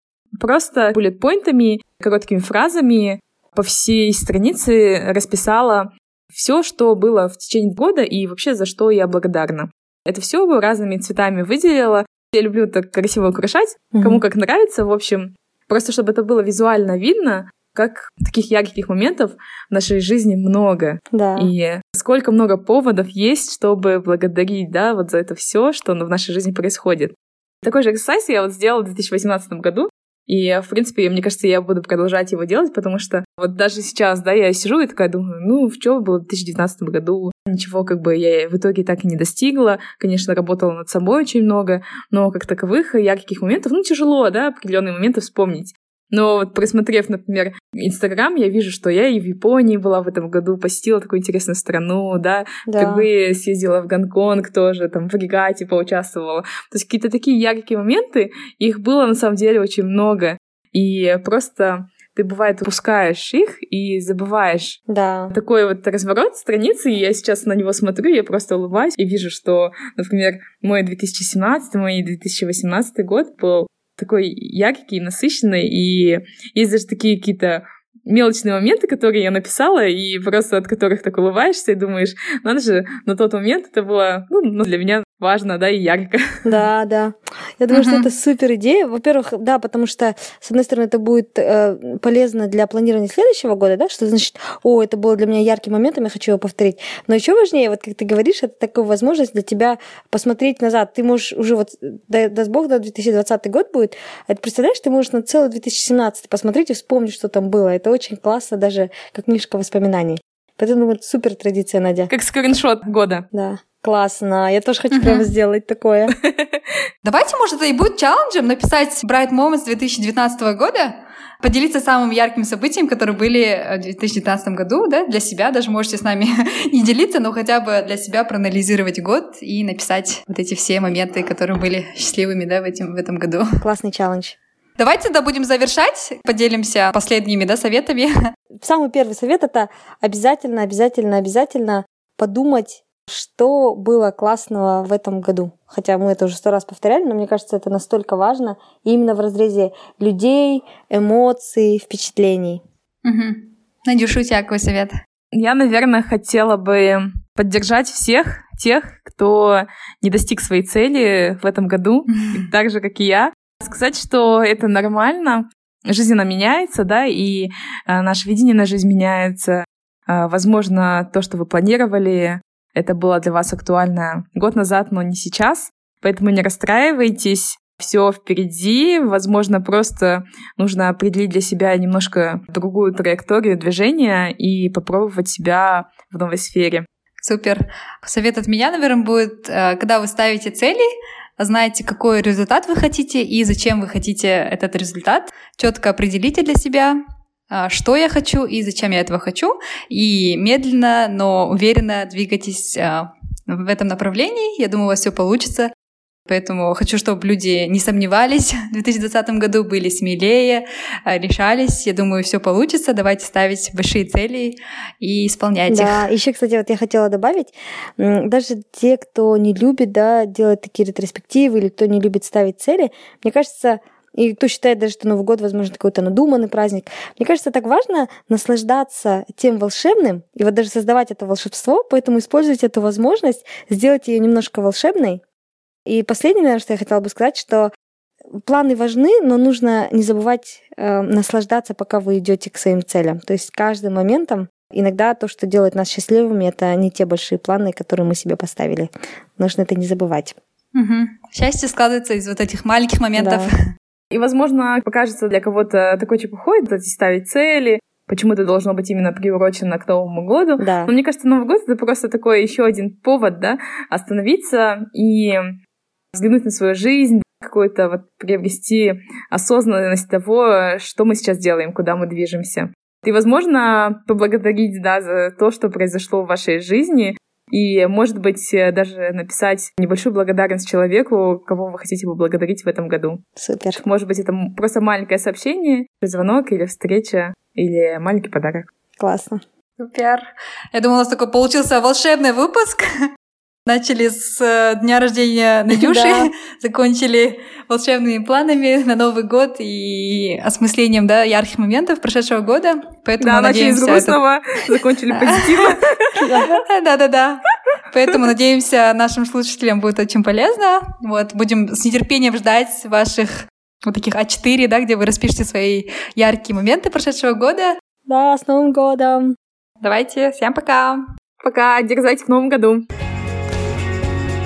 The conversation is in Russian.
просто буллет-поинтами, короткими фразами по всей странице расписала все, что было в течение года и вообще за что я благодарна. Это все разными цветами выделила. Я люблю так красиво украшать, mm-hmm. кому как нравится, в общем, просто чтобы это было визуально видно, как таких ярких моментов в нашей жизни много. Да. И сколько много поводов есть, чтобы благодарить, да, вот за это все, что в нашей жизни происходит. Такой же эксерсайз я вот сделала в 2018 году. И, в принципе, мне кажется, я буду продолжать его делать, потому что вот даже сейчас, да, я сижу и такая думаю, ну, в чем было в 2019 году? Ничего как бы я в итоге так и не достигла. Конечно, работала над собой очень много, но как таковых ярких моментов, ну, тяжело, да, определенные моменты вспомнить. Но вот просмотрев, например, Инстаграм, я вижу, что я и в Японии была в этом году, посетила такую интересную страну, да, да. впервые съездила в Гонконг тоже, там в регате поучаствовала. То есть какие-то такие яркие моменты, их было на самом деле очень много. И просто ты, бывает, упускаешь их и забываешь. Да. Такой вот разворот страницы, и я сейчас на него смотрю, я просто улыбаюсь и вижу, что, например, мой 2017, мой 2018 год был такой яркий, насыщенный, и есть даже такие какие-то мелочные моменты, которые я написала, и просто от которых так улыбаешься и думаешь, надо же, на тот момент это было ну, для меня важно, да, и ярко. Да, да. Я думаю, uh-huh. что это супер идея. Во-первых, да, потому что, с одной стороны, это будет э, полезно для планирования следующего года, да, что значит, о, это было для меня ярким моментом, я хочу его повторить. Но еще важнее, вот как ты говоришь, это такая возможность для тебя посмотреть назад. Ты можешь уже вот, даст Бог, да, 2020 год будет, это представляешь, ты можешь на целый 2017 посмотреть и вспомнить, что там было. Это очень классно, даже как книжка воспоминаний. Поэтому супер традиция, Надя. Как скриншот года. Да. Классно. Я тоже хочу uh-huh. прямо сделать такое. Давайте, может, это и будет челленджем написать Bright Moments 2019 года, поделиться самым ярким событием, которые были в 2019 году, да, для себя. Даже можете с нами не делиться, но хотя бы для себя проанализировать год и написать вот эти все моменты, которые были счастливыми, да, в, этим, в этом году. Классный челлендж. Давайте тогда будем завершать, поделимся последними да, советами. Самый первый совет — это обязательно, обязательно, обязательно подумать что было классного в этом году? Хотя мы это уже сто раз повторяли, но мне кажется, это настолько важно именно в разрезе людей, эмоций, впечатлений. Угу. Надюша, у тебя какой совет? Я, наверное, хотела бы поддержать всех тех, кто не достиг своей цели в этом году, так же, как и я. Сказать, что это нормально, жизнь она меняется, да, и э, наше видение на жизнь меняется. Э, возможно, то, что вы планировали, это было для вас актуально год назад, но не сейчас. Поэтому не расстраивайтесь, все впереди. Возможно, просто нужно определить для себя немножко другую траекторию движения и попробовать себя в новой сфере. Супер. Совет от меня, наверное, будет, э, когда вы ставите цели, знаете, какой результат вы хотите и зачем вы хотите этот результат, четко определите для себя, а, что я хочу и зачем я этого хочу, и медленно, но уверенно двигайтесь а, в этом направлении. Я думаю, у вас все получится. Поэтому хочу, чтобы люди не сомневались в 2020 году, были смелее, а, решались. Я думаю, все получится. Давайте ставить большие цели и исполнять да. их. Еще, кстати, вот я хотела добавить, даже те, кто не любит да, делать такие ретроспективы или кто не любит ставить цели, мне кажется, и кто считает даже, что Новый год, возможно, какой-то надуманный праздник. Мне кажется, так важно наслаждаться тем волшебным и вот даже создавать это волшебство, поэтому использовать эту возможность, сделать ее немножко волшебной. И последнее, наверное, что я хотела бы сказать, что планы важны, но нужно не забывать э, наслаждаться, пока вы идете к своим целям. То есть каждым моментом Иногда то, что делает нас счастливыми, это не те большие планы, которые мы себе поставили. Нужно это не забывать. Угу. Счастье складывается из вот этих маленьких моментов. Да. И, возможно, покажется для кого-то такой чепухой, эти ставить цели, почему это должно быть именно приурочено к Новому году. Да. Но мне кажется, Новый год это просто такой еще один повод, да, остановиться и взглянуть на свою жизнь, какую-то вот приобрести осознанность того, что мы сейчас делаем, куда мы движемся. И, возможно, поблагодарить, да, за то, что произошло в вашей жизни, и, может быть, э, даже написать небольшую благодарность человеку, кого вы хотите поблагодарить в этом году. Супер. Может быть, это просто маленькое сообщение, звонок или встреча, или маленький подарок. Классно. Супер. Я думала, у нас такой получился волшебный выпуск. Начали с э, дня рождения Надюши, да. закончили волшебными планами на Новый год и осмыслением да, ярких моментов прошедшего года. Поэтому да, надеемся, начали с грустного, это... закончили позитивно. Да-да-да. Поэтому, надеемся, нашим слушателям будет очень полезно. Вот, будем с нетерпением ждать ваших вот таких А4, да, где вы распишете свои яркие моменты прошедшего года. Да, с Новым годом! Давайте, всем пока! Пока, дерзайте в Новом году!